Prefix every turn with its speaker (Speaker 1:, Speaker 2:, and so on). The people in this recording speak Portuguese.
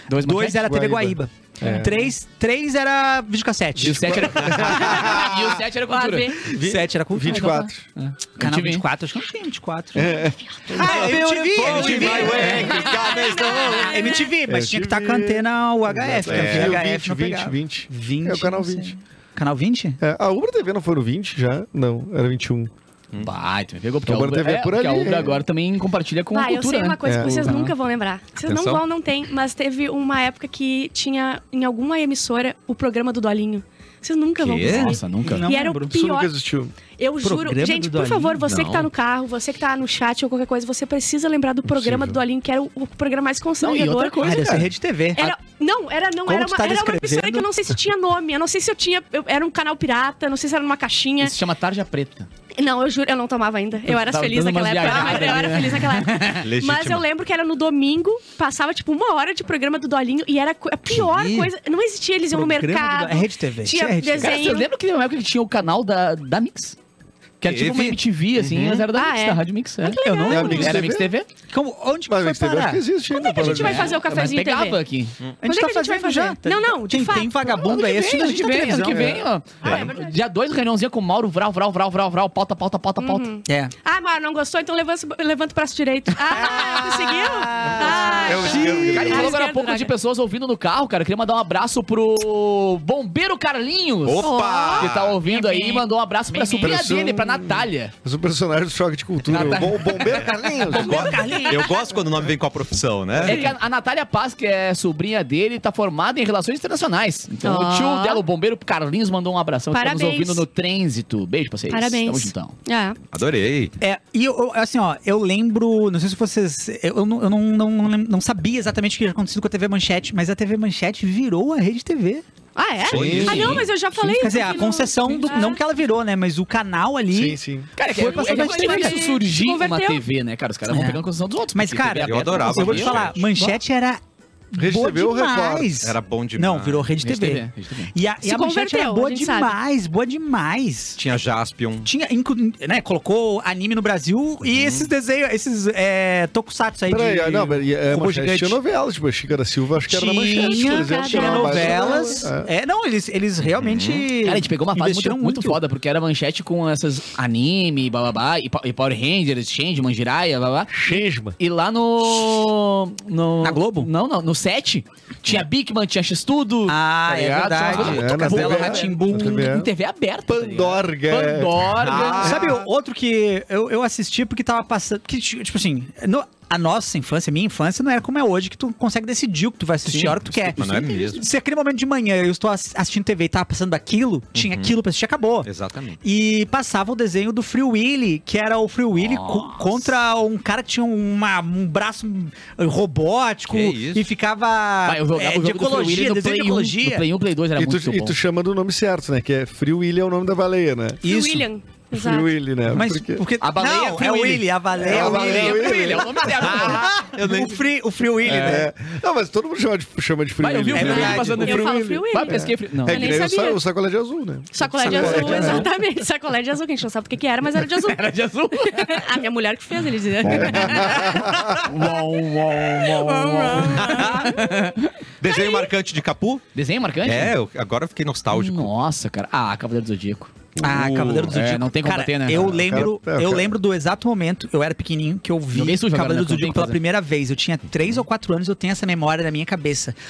Speaker 1: 2
Speaker 2: 2 era a TV
Speaker 3: Guaíba.
Speaker 2: Guaíba. 3 era videocassete.
Speaker 1: É. E o 7 era... e o 7 era cultura.
Speaker 4: Claro.
Speaker 2: 7 era cultura.
Speaker 3: 24.
Speaker 2: Canal
Speaker 1: MTV.
Speaker 2: 24, acho que é um não tinha 24.
Speaker 1: É.
Speaker 2: Ah, MTV, MTV. Ah, MTV, mas tinha é, que estar com a antena UHF, que
Speaker 3: É,
Speaker 2: a
Speaker 3: 20,
Speaker 2: VHF não
Speaker 3: 20,
Speaker 2: pegava.
Speaker 3: 20.
Speaker 2: 20.
Speaker 3: É o canal
Speaker 2: não sei.
Speaker 3: 20.
Speaker 2: Canal 20?
Speaker 3: É, a Ubra TV não foi no 20 já? Não, era 21.
Speaker 1: Hum. Vai, também pegou, porque
Speaker 3: Então,
Speaker 1: a Ubra,
Speaker 3: agora TV é
Speaker 1: é,
Speaker 3: por
Speaker 1: porque a
Speaker 3: ali,
Speaker 1: Ubra
Speaker 3: hein?
Speaker 1: agora também compartilha com a
Speaker 4: ah, eu sei
Speaker 1: cultura,
Speaker 4: uma
Speaker 1: né?
Speaker 4: coisa
Speaker 3: É.
Speaker 4: que vocês
Speaker 1: Ah.
Speaker 4: nunca vão lembrar. Vocês
Speaker 5: Atenção.
Speaker 4: não vão, não tem. Mas teve uma época que tinha em alguma emissora o programa do Dolinho. Vocês nunca vão
Speaker 5: Quê?
Speaker 4: conseguir.
Speaker 1: Nossa, nunca.
Speaker 2: Não
Speaker 4: e era
Speaker 2: lembro.
Speaker 4: o
Speaker 3: Isso nunca
Speaker 4: pior.
Speaker 3: existiu.
Speaker 4: Eu juro.
Speaker 2: Programa
Speaker 4: Gente,
Speaker 2: do
Speaker 4: por favor,
Speaker 2: Dolinho?
Speaker 4: você que tá
Speaker 5: Não.
Speaker 4: no carro, você que tá no chat ou qualquer coisa, você precisa lembrar do programa do Dolinho, que era o, o programa mais
Speaker 1: Não, e
Speaker 4: constrangedor.
Speaker 1: outra
Speaker 2: Ah,
Speaker 1: coisa, é.
Speaker 2: deve ser
Speaker 1: cara.
Speaker 2: Rede TV.
Speaker 4: Era, um não, era não,
Speaker 2: Como
Speaker 4: era
Speaker 2: tu
Speaker 4: uma,
Speaker 2: tá
Speaker 4: era uma emissora
Speaker 2: descrevendo?
Speaker 4: que eu não sei se tinha nome, eu não sei se eu tinha. eu- era um canal pirata, não sei se era numa caixinha.
Speaker 1: Isso se chama Tarja Preta.
Speaker 4: Não, eu juro, eu não tomava ainda. Eu era
Speaker 1: Tava
Speaker 4: feliz
Speaker 1: dando
Speaker 4: naquela
Speaker 1: umas
Speaker 4: época, Ah, mas
Speaker 1: viajadas
Speaker 4: eu
Speaker 1: ali,
Speaker 4: era
Speaker 1: né?
Speaker 4: feliz naquela época.
Speaker 5: Legítima.
Speaker 4: Mas eu lembro que era no domingo, passava tipo uma hora de programa do Dolinho e era a co- a pior
Speaker 2: Que?
Speaker 4: coisa. Não existia, eles iam no
Speaker 2: Programa do
Speaker 4: mercado.
Speaker 2: Dolinho. É Rede TV, isso
Speaker 4: Tinha
Speaker 2: é Rede TV.
Speaker 1: Cara, vocês
Speaker 4: desenho.
Speaker 1: lembram que teve uma época que tinha o canal da, da Mix? Que era tipo uma
Speaker 5: Teve.
Speaker 1: MTV, assim, mas era da
Speaker 4: Ah,
Speaker 1: Mix,
Speaker 4: é.
Speaker 1: da Rádio Mix. É.
Speaker 2: Eu não
Speaker 3: É a
Speaker 2: lembro.
Speaker 3: Mix
Speaker 1: Era
Speaker 3: TV?
Speaker 1: Mix TV?
Speaker 2: Como, onde
Speaker 3: Mas a gente
Speaker 2: que foi
Speaker 3: teve, acho
Speaker 2: parar?
Speaker 3: que existe.
Speaker 4: Quando é que a gente vai fazer o
Speaker 1: Mas
Speaker 4: cafezinho
Speaker 1: pegava
Speaker 4: TV?
Speaker 1: aqui.
Speaker 2: A gente
Speaker 4: Quando é
Speaker 2: tá
Speaker 4: que a gente vai
Speaker 2: fazendo já.
Speaker 4: fazer? Não, não, de
Speaker 2: Quem tem
Speaker 4: fato.
Speaker 2: vagabundo aí,
Speaker 1: Hum. Ano que
Speaker 2: assina a
Speaker 1: vem, ano
Speaker 2: gente tá
Speaker 1: que
Speaker 2: na
Speaker 1: vem, né? ano
Speaker 2: televisão.
Speaker 1: que vem, ó.
Speaker 4: Ah, é verdade.
Speaker 1: Dia 2, reuniãozinha com o Mauro, Vral, Vral, Vral, Vral, Vral, pauta, pauta, pauta, pauta.
Speaker 2: É.
Speaker 4: Ah, mas não gostou, então levanta, levanta o braço direito. Ah, conseguiu? Ah,
Speaker 3: É o esquerdo.
Speaker 1: Cara, e falou agora há
Speaker 2: é,
Speaker 4: esquerda,
Speaker 1: pouco de
Speaker 4: droga.
Speaker 1: pessoas ouvindo no carro, cara. Eu Queria mandar um abraço pro Bombeiro Carlinhos.
Speaker 5: Opa!
Speaker 1: Que tá ouvindo aí. Mandou um abraço pra sobrinha
Speaker 3: Impressão.
Speaker 1: dele, pra Natália.
Speaker 3: Mas o personagem do Choque de Cultura, o bom- o Bombeiro Carlinhos.
Speaker 5: Eu gosto quando o nome vem com a profissão, né?
Speaker 1: É que a, a Natália Paz, que é sobrinha dele, tá formada em relações internacionais. Então
Speaker 4: Ah.
Speaker 1: o tio dela, o bombeiro Carlinhos, mandou um abração. Estamos
Speaker 4: Parabéns.
Speaker 1: ouvindo no trânsito. Beijo pra vocês.
Speaker 4: Parabéns.
Speaker 1: Tamo então. juntão.
Speaker 4: Ah,
Speaker 5: Adorei.
Speaker 2: É, e eu, eu- assim, ó, eu lembro, não sei se vocês, eu, eu não, eu não, não, não lem- não sabia exatamente o que tinha acontecido com a TV Manchete, mas a TV Manchete virou a Rede TV.
Speaker 4: ah é?
Speaker 5: Sim.
Speaker 4: Ah, não, mas eu já falei.
Speaker 2: Quer dizer,
Speaker 4: isso
Speaker 2: a
Speaker 4: aqui
Speaker 2: concessão,
Speaker 4: no-
Speaker 2: do,
Speaker 4: Ah.
Speaker 2: não que ela virou, né, mas o canal ali...
Speaker 3: Sim, sim.
Speaker 1: Cara, é que
Speaker 2: Foi
Speaker 1: é,
Speaker 2: passar
Speaker 1: é
Speaker 2: na
Speaker 1: muito difícil
Speaker 4: TV.
Speaker 1: surgir uma
Speaker 4: Converteu.
Speaker 1: TV, né, cara? Os caras vão
Speaker 2: É.
Speaker 1: pegando a concessão dos outros.
Speaker 2: Mas,
Speaker 1: porque
Speaker 2: cara,
Speaker 1: TV aberta,
Speaker 5: eu adorava,
Speaker 1: não
Speaker 2: Eu vou te
Speaker 1: sabia,
Speaker 2: falar,
Speaker 1: gente.
Speaker 2: Manchete era
Speaker 3: Rede
Speaker 2: boa
Speaker 3: TV ou Record?
Speaker 2: demais.
Speaker 5: Era bom demais.
Speaker 2: Não, virou Rede,
Speaker 1: Rede
Speaker 2: TV.
Speaker 1: TV, Rede TV.
Speaker 2: E a, e
Speaker 4: Se
Speaker 2: a Manchete era
Speaker 4: converteu,
Speaker 2: boa
Speaker 4: a gente sabe.
Speaker 2: demais, boa demais.
Speaker 5: Tinha Jaspion.
Speaker 2: Tinha, inclu- né, colocou anime no Brasil e
Speaker 1: Uhum.
Speaker 2: esses desenhos, esses é, tokusatsu aí
Speaker 3: Peraí,
Speaker 2: de...
Speaker 3: ah, não, mas e- é,
Speaker 2: robô
Speaker 3: manchete
Speaker 2: gigante.
Speaker 3: tinha novelas, tipo, a Chica da Silva, acho que era na manchete, por exemplo.
Speaker 4: tinha
Speaker 3: era uma baita
Speaker 2: novelas.
Speaker 3: novela. É.
Speaker 2: É, não, eles, eles realmente.
Speaker 1: Uhum. Cara, a gente pegou uma fase muito,
Speaker 2: investiram
Speaker 1: muito foda, porque era manchete com essas anime, bababá, e, pa- e Power Rangers, Change, Manjiraia, babá.
Speaker 3: Changeman.
Speaker 1: E lá no, no.
Speaker 2: Na Globo?
Speaker 1: Não, não. No 7 tinha Big Man, tinha X-Tudo.
Speaker 2: Ah,
Speaker 1: tá
Speaker 2: é
Speaker 1: ligado? Tinha umas
Speaker 2: verdade.
Speaker 1: coisas muito
Speaker 3: É, na
Speaker 1: boas,
Speaker 3: TV,
Speaker 1: né?
Speaker 3: Rá-Tim-Bum. na TV.
Speaker 1: Em TV aberta. tá ligado?
Speaker 3: Pandorga.
Speaker 1: Pandorga.
Speaker 2: Ah,
Speaker 1: Sabe
Speaker 2: Sabe o outro que eu, eu assisti porque tava passando. Que, ti- tipo assim, no- a nossa infância, a minha infância, não era como é hoje, que tu consegue decidir o que tu vai assistir
Speaker 1: Sim,
Speaker 2: a hora que tu quer.
Speaker 5: Mas não é mesmo.
Speaker 2: Se aquele momento de manhã eu estou ass- assistindo TV e tava passando daquilo,
Speaker 5: Uhum.
Speaker 2: tinha aquilo pra assistir, acabou.
Speaker 5: Exatamente.
Speaker 2: E passava o desenho do Free Willy, que era o Free Willy co-
Speaker 1: Nossa.
Speaker 2: contra um cara que tinha uma- um braço uh, robótico
Speaker 5: Que isso.
Speaker 2: e ficava
Speaker 1: Vai, eu jogava
Speaker 2: é,
Speaker 1: o jogo
Speaker 2: de
Speaker 1: do Free Willy
Speaker 2: ecologia,
Speaker 1: no Play
Speaker 2: desenho
Speaker 1: 1.
Speaker 2: de
Speaker 1: No
Speaker 2: ecologia.
Speaker 1: Play 1, Play 2 era
Speaker 3: E
Speaker 1: muito
Speaker 3: tu, e
Speaker 1: bom.
Speaker 3: tu chama do nome certo, né? Que é Free Willy é o nome da baleia, né?
Speaker 4: E o
Speaker 2: Isso.
Speaker 4: William.
Speaker 3: Free
Speaker 4: Exato.
Speaker 3: Willy, né?
Speaker 2: Mas
Speaker 3: Porque-
Speaker 2: porque
Speaker 1: um. A baleia é
Speaker 2: não,
Speaker 1: Free
Speaker 2: é o
Speaker 1: Willy.
Speaker 2: Willy, a baleia é
Speaker 3: É
Speaker 2: o
Speaker 3: a
Speaker 2: Willy.
Speaker 3: baleia é o Willy.
Speaker 1: Ele é o nome dela.
Speaker 2: o free, o free Willy, né?
Speaker 3: É. Não, mas todo mundo chama de, chama de Free
Speaker 1: Vai, eu vi o
Speaker 3: Willy. né?
Speaker 2: É
Speaker 1: Free Willy
Speaker 2: verdade.
Speaker 1: passando
Speaker 4: Eu
Speaker 1: Free
Speaker 4: falo
Speaker 1: Willy.
Speaker 4: Free Willy.
Speaker 1: Vai, pesquei Free Não,
Speaker 3: É
Speaker 4: Eu
Speaker 3: que
Speaker 4: nem
Speaker 3: nem o, sa
Speaker 4: sabia.
Speaker 3: o sacolé de azul, né?
Speaker 4: Sacolé de
Speaker 3: Sacolé
Speaker 4: azul,
Speaker 3: de azul.
Speaker 4: exatamente. Sacolé de azul, que a gente não sabe o que que era, mas era de azul.
Speaker 1: era de azul.
Speaker 4: A minha mulher que fez, ele dizia.
Speaker 5: Desenho marcante de Capu?
Speaker 1: Desenho marcante?
Speaker 5: É, eu- agora eu fiquei nostálgico.
Speaker 2: Hum.
Speaker 1: Nossa, cara. Ah, Cavaleiro do Zodíaco.
Speaker 2: Ah,
Speaker 1: Uh,
Speaker 2: Cavaleiro do
Speaker 1: é,
Speaker 2: Zodíaco.
Speaker 1: não tem como
Speaker 2: cara,
Speaker 1: bater, né?
Speaker 2: Eu lembro,
Speaker 3: Cara, é,
Speaker 2: eu
Speaker 3: cara.
Speaker 2: lembro do exato momento, eu era pequenininho, que eu vi
Speaker 1: Ninguém suja agora,
Speaker 2: Cavaleiro
Speaker 1: né?
Speaker 2: do
Speaker 1: Não tem
Speaker 2: Zodíaco
Speaker 1: o que
Speaker 2: pela
Speaker 1: fazer.
Speaker 2: primeira vez. Eu tinha 3 ou 4 anos, eu tenho essa memória na minha cabeça.